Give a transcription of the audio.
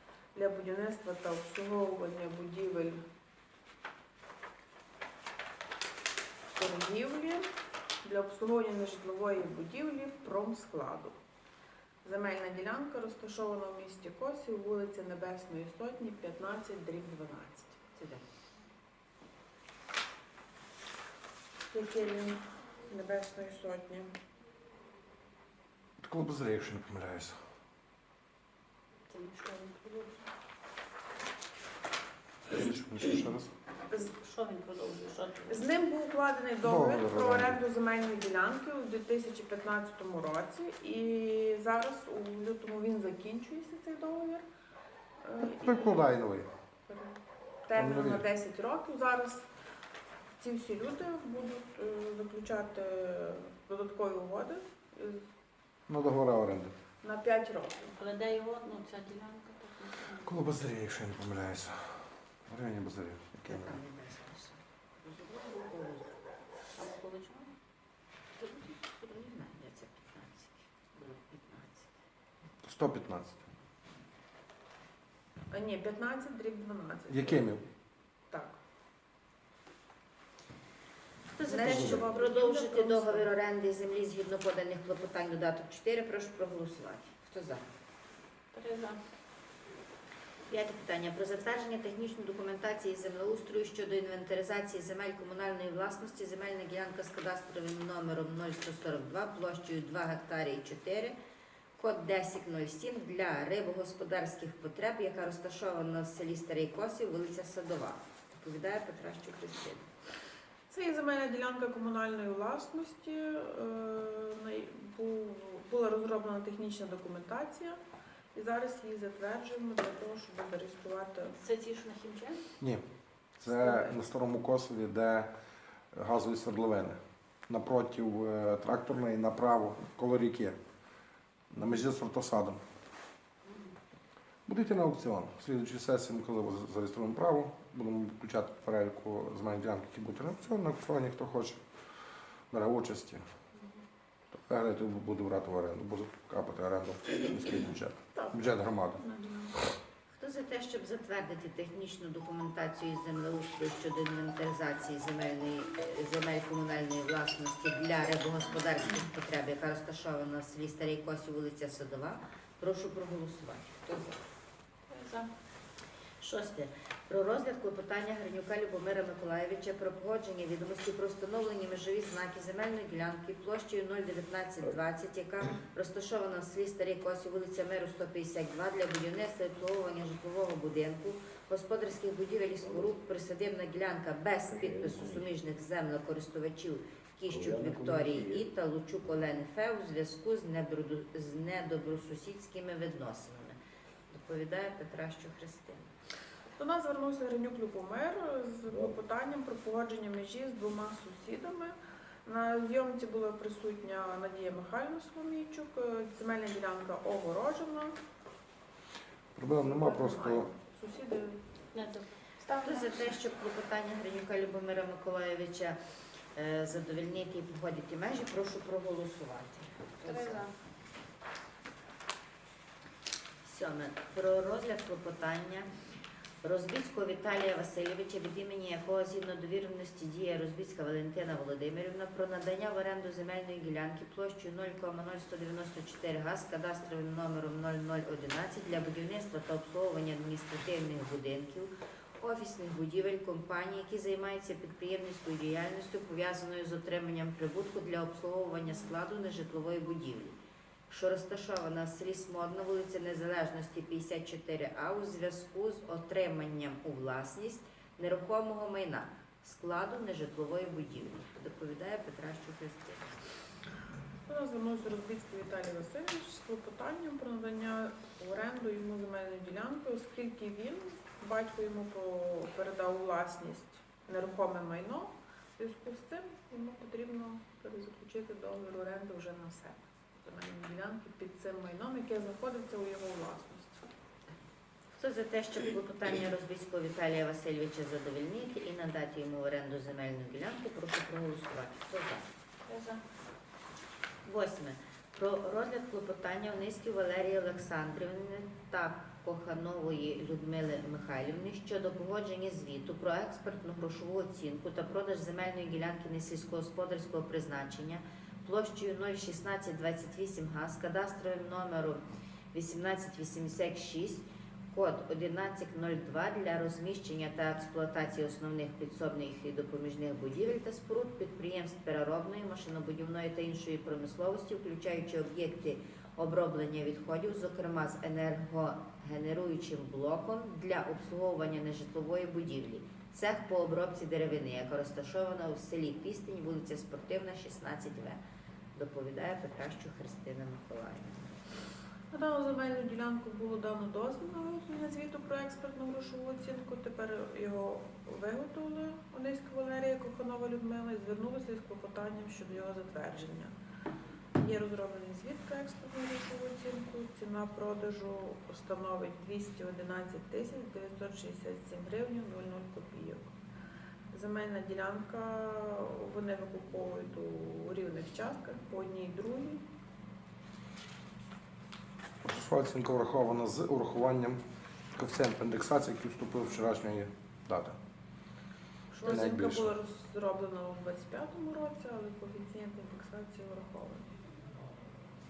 для будівництва та обслуговування будівель торгівлі для обслуговування нежитлової будівлі промскладу. Земельна ділянка розташована в місті Косів, вулиця Небесної Сотні, 15, дріб 12. Сюди. Яке він Небесної Сотні? Такого базаря, якщо не помиляюся. Це не що? Ще раз. З, Що він продовжує? Що з ним був укладений договір Договір про оренди. оренду земельної ділянки у 2015 році, і зараз у лютому він закінчується цей договір. Е, і Прикладай новий. Термін на 10 років. Зараз ці всі люди будуть е, заключати додаткові угоди е, Ну, договора оренди. на 5 років. Але де його, ну, ця ділянка. Коло базаря, якщо я не помиляюся. В районі базаря. Де Яке? там Небесна Сотня? Розумію, А коло чого? Та ну, тут не знаю, де це 15. Було 15. 115. А ні, 15 дріб 12. Якимів? Так. Хто за те, що щоб продовжити договір оренди землі згідно поданих клопотань додаток 4, прошу проголосувати. Хто за? Три за. П'яте питання про затвердження технічної документації землеустрою щодо інвентаризації земель комунальної власності, земельна ділянка з кадастровим номером 0142 площею 2 гектари і 4, код 1007 для рибогосподарських потреб, яка розташована в селі Старий Косів, вулиця Садова. Доповідає Петращук Христина. Це є земельна ділянка комунальної власності. е, Була розроблена технічна документація, і зараз її затверджуємо для того, щоб зареєструвати. Це ті, що на хімчен? Ні. Це на старому Косові, де газові свердловини. Напроти е, тракторної, направо, коло ріки. На межі з фортосадом. Будете на аукціон. В слідчій сесії, ми коли зареєструємо право, будемо включати в переліку земельних ділянок, які будуть на аукціон. На аукціоні, хто хоче, бере участі. Той буде брати в оренду, буде капати оренду в міський бюджет. Бюджет громади. Хто за те, щоб затвердити технічну документацію із землеустрою щодо інвентаризації земельної земель комунальної власності для рибогосподарських потреб, яка розташована в селі Старій Косі, вулиця Садова, прошу проголосувати. Хто за? Шосте. Про розгляд клопотання Гринюка Любомира Миколаєвича про погодження відомості про встановлені межові знаки земельної ділянки площею 01920, яка розташована в селі Старій Косі, вулиця Миру 152 для будівництва і обслуговування житлового будинку, господарських будівель і споруд, присадибна ділянка без підпису суміжних землекористувачів Кіщук Вікторії І та Лучук Олени Фе у зв'язку з, недобро- з недобросусідськими відносинами. Доповідає Петращу Христина. До нас звернувся Гринюк Любомир з клопотанням про погодження межі з двома сусідами. На зйомці була присутня Надія Михайлівна Соломійчук, земельна ділянка огорожена. Проблем нема, просто Сусіди. Хто за те, щоб клопотання Гринюка Любомира Миколаєвича е, задовольнити і погодити межі, прошу проголосувати. Хто Три за? за. Сьоме. Про розгляд клопотання Розбіцького Віталія Васильовича, від імені якого згідно довіреності діє Розбіцька Валентина Володимирівна про надання в оренду земельної ділянки площею 0,0194 га з кадастровим номером 0011 для будівництва та обслуговування адміністративних будинків, офісних будівель компаній, які займаються підприємницькою діяльністю, пов'язаною з отриманням прибутку для обслуговування складу нежитлової будівлі що розташована в селі Смодна, вулиця Незалежності 54А у зв'язку з отриманням у власність нерухомого майна складу нежитлової будівлі. Доповідає Петра Щухристина. До нас звернувся Розбіцький Віталій Васильович з клопотанням про надання в оренду йому земельної ділянки, оскільки він, батько йому передав власність нерухоме майно. Зв'язку з цим йому потрібно перезаключити договір оренди вже на себе. Земельної ділянки під цим майном, яке знаходиться у його власності. Хто за те, щоб клопотання Розбійського Віталія Васильовича задовольнити і надати йому в оренду земельну ділянку, прошу проголосувати. Хто за? Три за. Восьме. Про розгляд клопотання Онисків Валерії Олександрівни та Коханової Людмили Михайлівни щодо погодження звіту про експертну грошову оцінку та продаж земельної ділянки несільськогосподарського призначення площею 01628 га з кадастровим номером 1886 код 1102 для розміщення та експлуатації основних підсобних і допоміжних будівель та споруд підприємств переробної, машинобудівної та іншої промисловості, включаючи об'єкти оброблення відходів, зокрема з енергогенеруючим блоком для обслуговування нежитлової будівлі. Цех по обробці деревини, яка розташована у селі Пістень, вулиця Спортивна, 16В. Доповідає Петращу Христина Миколаївна. На земельну ділянку було дано дозвіл на виготовлення звіту про експертну грошову оцінку. Тепер його виготовили Ониська Валерія Коханова Людмила і звернулися з клопотанням щодо його затвердження. Є розроблений звіт про експертну грошову оцінку. Ціна продажу становить 211 тисяч 967 гривень 00 копійок. Земельна ділянка вони викуповують у рівних частках по одній другій. грошова оцінка врахована з урахуванням коефіцієнту індексації, який вступив вчорашньої дати. Що оцінка була розроблена у 25-му році, але коефіцієнт індексації врахований.